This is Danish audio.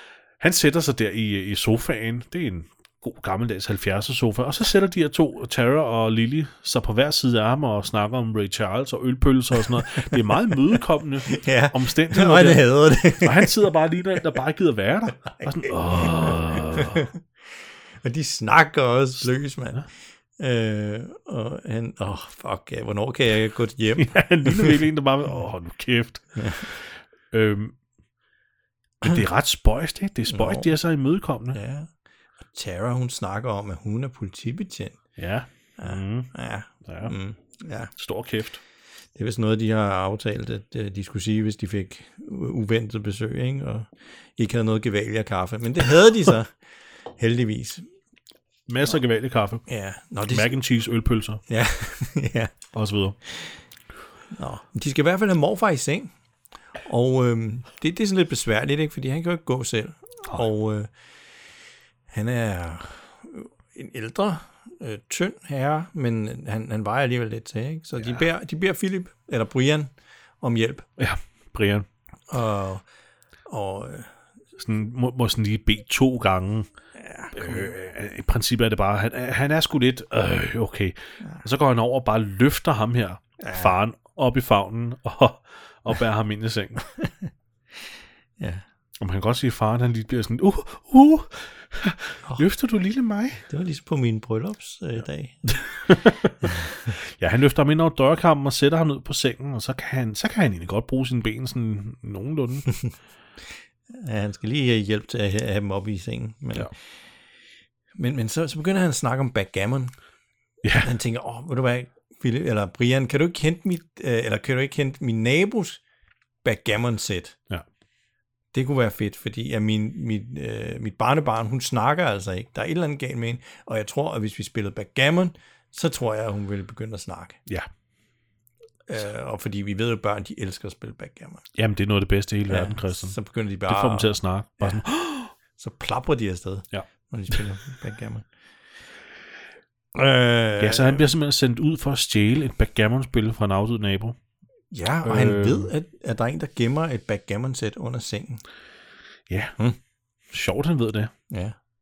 han sætter sig der i, i sofaen. Det er en god gammeldags 70'er sofa. Og så sætter de her to, Tara og Lily, sig på hver side af ham og snakker om Ray Charles og ølpølser og sådan noget. Det er meget mødekommende Ja. omstændigheder. Nej, der. det havde det. Og han sidder bare lige der, der bare ikke gider være der. Og sådan, Åh. Og de snakker også løs, mand. Øh, og han, åh, oh, fuck, ja, hvornår kan jeg gå hjem? Ja, han ligner virkelig en, der bare, åh, hold nu kæft. øhm, men det er ret spøjst, ikke? Det er spøjst, Jo. de er så imødekommende. ja. Og Tara, hun snakker om, at hun er politibetjent. Ja. ja. Mm, Ja, ja. mm, ja. Stor kæft. Det er vist noget, de har aftalt, at øh, de skulle sige, hvis de fik u- uventet besøg, ikke? og ikke havde noget gevalje kaffe. Men det havde de så, heldigvis. Masser af gevaldig kaffe. Ja, Nå, det, Mac and cheese, ølpølser ja, ja. og så videre. Nå. De skal i hvert fald have morfar i seng. Og øhm, det, det er sådan lidt besværligt, ikke? fordi han kan jo ikke gå selv. Og øh, han er øh, en ældre, øh, tynd herre, men han, han vejer alligevel lidt til. Ikke? Så ja. de, beder, de beder Philip, eller Brian, om hjælp. Ja, Brian. Og, og øh, Sådan, må, må sådan lige bede to gange. Øh, I princippet er det bare, han, han er sgu lidt, øh, okay. Og så går han over og bare løfter ham her, faren, op i favnen og, og bærer ham ind i sengen. ja, Og man kan godt sige, at faren han lige bliver sådan, uh, uh, løfter du lille mig? det var ligesom på min bryllupsdag. Øh, Ja, han løfter ham ind over dørkampen og sætter ham ned på sengen, og så kan han, så kan han egentlig godt bruge sine ben sådan nogenlunde. ja. Han skal lige have hjælp til at have have dem op i sengen. Men, Ja. ja. men, men så, så begynder han at snakke om backgammon. ja, Han tænker, åh, oh, ved du hvad, Philip, eller Brian, kan du ikke hente mit, øh, eller kan du ikke hente min nabos backgammon-sæt? Ja. Det kunne være fedt, fordi ja, min, mit, øh, mit barnebarn, hun snakker altså ikke. Der er et eller andet galt med hende, og jeg tror, at hvis vi spillede backgammon, så tror jeg, at hun ville begynde at snakke. ja. Øh, og fordi vi ved jo, at børn, de elsker at spille backgammon. Jamen, det er noget af det bedste i hele ja, verden, Christian. så begynder de bare, Det får dem til at snakke. Bare sådan, så plapper de afsted, Ja. når de spiller backgammon. Øh, ja, så han bliver simpelthen sendt ud for at stjæle et backgammon-spil fra en afdød nabo. Ja, og øh... han Øh. ved, at, at der er en, der gemmer et backgammon-sæt under sengen. Ja, Hmm. sjovt han ved det. Ja. Han